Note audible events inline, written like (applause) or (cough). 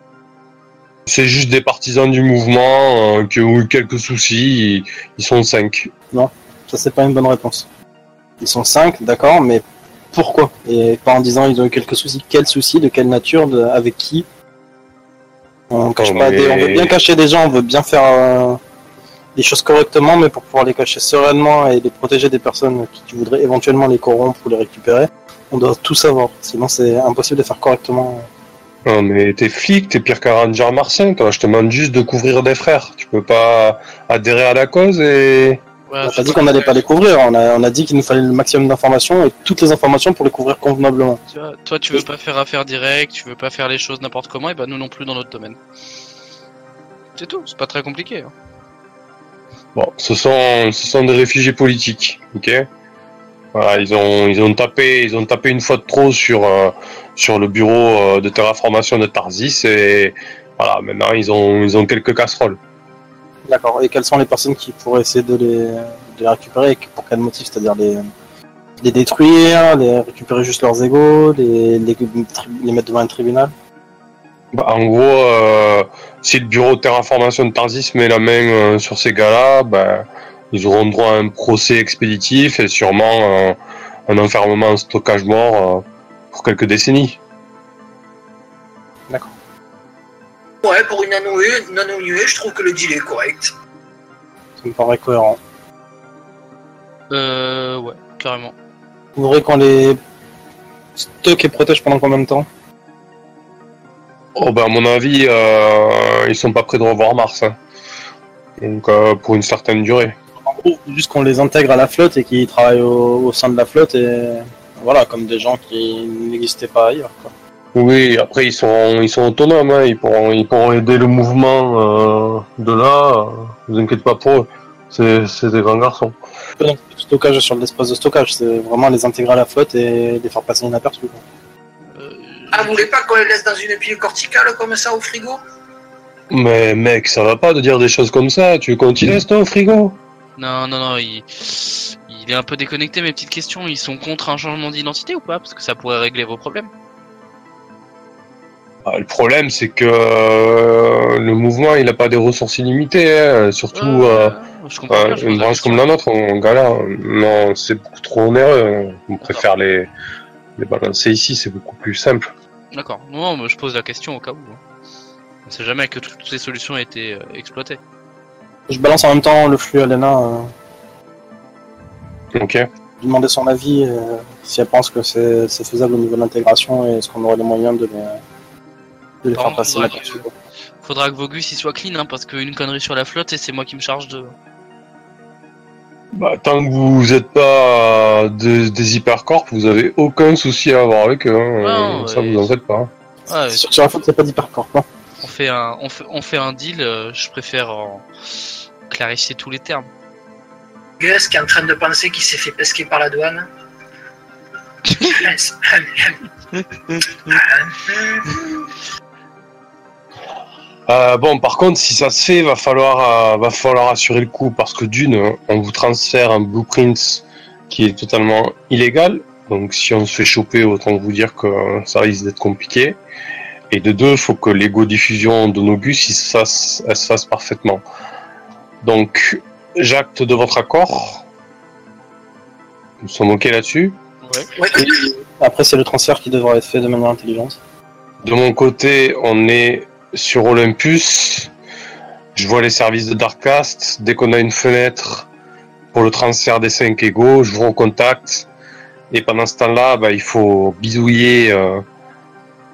C'est juste des partisans du mouvement euh, qui ont eu quelques soucis. Ils, ils sont cinq. Ça, c'est pas une bonne réponse. Ils sont cinq, d'accord, mais pourquoi Et pas en disant ils ont eu quelques soucis. Quels soucis De quelle nature de, Avec qui on, cache pas des- on veut bien cacher des gens, on veut bien faire euh, les choses correctement, mais pour pouvoir les cacher sereinement et les protéger des personnes qui, qui voudraient éventuellement les corrompre ou les récupérer, on doit tout savoir. Sinon, c'est impossible de faire correctement. Non, mais t'es flic, t'es pire qu'un ranger martien, toi. Je te demande juste de couvrir des frères. Tu peux pas adhérer à la cause et. Ouais, On a dit qu'on allait vrai. pas les couvrir, on a, on a dit qu'il nous fallait le maximum d'informations et toutes les informations pour les couvrir convenablement. Tu vois, toi, tu veux pas faire affaire directe, tu veux pas faire les choses n'importe comment, et bah nous non plus dans notre domaine. C'est tout, c'est pas très compliqué. hein. Bon, ce sont, ce sont des réfugiés politiques, ok? Voilà, ils ont, ils ont tapé, ils ont tapé une fois de trop sur, euh, sur le bureau euh, de terraformation de Tarsis et voilà, maintenant ils ont, ils ont quelques casseroles. D'accord. Et quelles sont les personnes qui pourraient essayer de les, de les récupérer pour quel motif? C'est-à-dire les, détruire, les récupérer juste leurs égaux, les, les, mettre devant un tribunal? Bah, en gros, euh, si le bureau de terraformation de Tarsis met la main euh, sur ces gars-là, bah, ils auront droit à un procès expéditif et sûrement euh, un enfermement en stockage mort pour quelques décennies. Ouais, pour une nano-nuée, nano-nuée, je trouve que le deal est correct. Ça me paraît cohérent. Euh, ouais, carrément. Vous voudrez qu'on les stocke et protège pendant combien de temps? Oh, bah, à mon avis, euh, ils sont pas prêts de revoir Mars. hein. Donc, euh, pour une certaine durée. En gros, juste qu'on les intègre à la flotte et qu'ils travaillent au, au sein de la flotte et voilà, comme des gens qui n'existaient pas ailleurs. Quoi. Oui, après, ils sont, ils sont autonomes. hein. Ils, pourront, ils pourront aider le mouvement euh, de là. vous inquiétez pas pour eux. C'est c'est des grands garçons. Donc, stockage sur l'espace de stockage. C'est vraiment les intégrer à la flotte et les faire passer inaperçus. quoi. Euh, Ah, vous voulez pas qu'on les laisse dans une pile corticale comme ça au frigo? Mais mec, ça va pas de dire des choses comme ça. Tu veux qu'on t'y laisse toi au frigo? Non, non, non, il... il est un peu déconnecté, mes petites questions. Ils sont contre un changement d'identité ou pas? Parce que ça pourrait régler vos problèmes. Ah, Le problème, c'est que euh, le mouvement, il a pas des ressources illimitées. hein. Surtout euh, euh, une branche comme la nôtre, on galère. Non, c'est beaucoup trop onéreux. On préfère les, les balancer ici, c'est beaucoup plus simple. D'accord. Non, mais je pose la question au cas où. hein. On sait jamais que toutes les solutions aient été exploitées. Je balance en même temps le flux à Lena. Ok. lui demander son avis euh, si elle pense que c'est c'est faisable au niveau de l'intégration et est-ce qu'on aurait les moyens de les, de les Par faire contre, passer faudra que- Faudra que Vogus il soit clean, hein, parce qu'une connerie sur la flotte et c'est moi qui me charge de. Bah, tant que vous êtes pas des, des hypercorps, vous avez aucun souci à avoir avec eux. hein. Non, ça, ouais. vous en faites pas. Ouais, Sur, sur la flotte, c'est pas d'hypercorps. non on fait un, on fait, on fait un deal. euh, je préfère euh, clarifier tous les termes. Gus qui est en train de penser qu'il s'est fait pesquer par la douane. (laughs) (laughs) Euh, bon, par contre, si ça se fait, va falloir, euh, va falloir assurer le coup parce que d'une, on vous transfère un blueprint qui est totalement illégal. Donc, si on se fait choper, autant vous dire que ça risque d'être compliqué. Et de deux, il faut que l'ego diffusion de nos gus, il se fasse, elle se fasse parfaitement. Donc, j'acte de votre accord. Nous sommes ok là-dessus. Ouais. Ouais, Et après, c'est le transfert qui devra être fait de manière intelligente. De mon côté, on est sur Olympus. Je vois les services de Darkcast. Dès qu'on a une fenêtre pour le transfert des 5 égaux, je vous recontacte. Et pendant ce temps-là, bah, il faut bidouiller euh,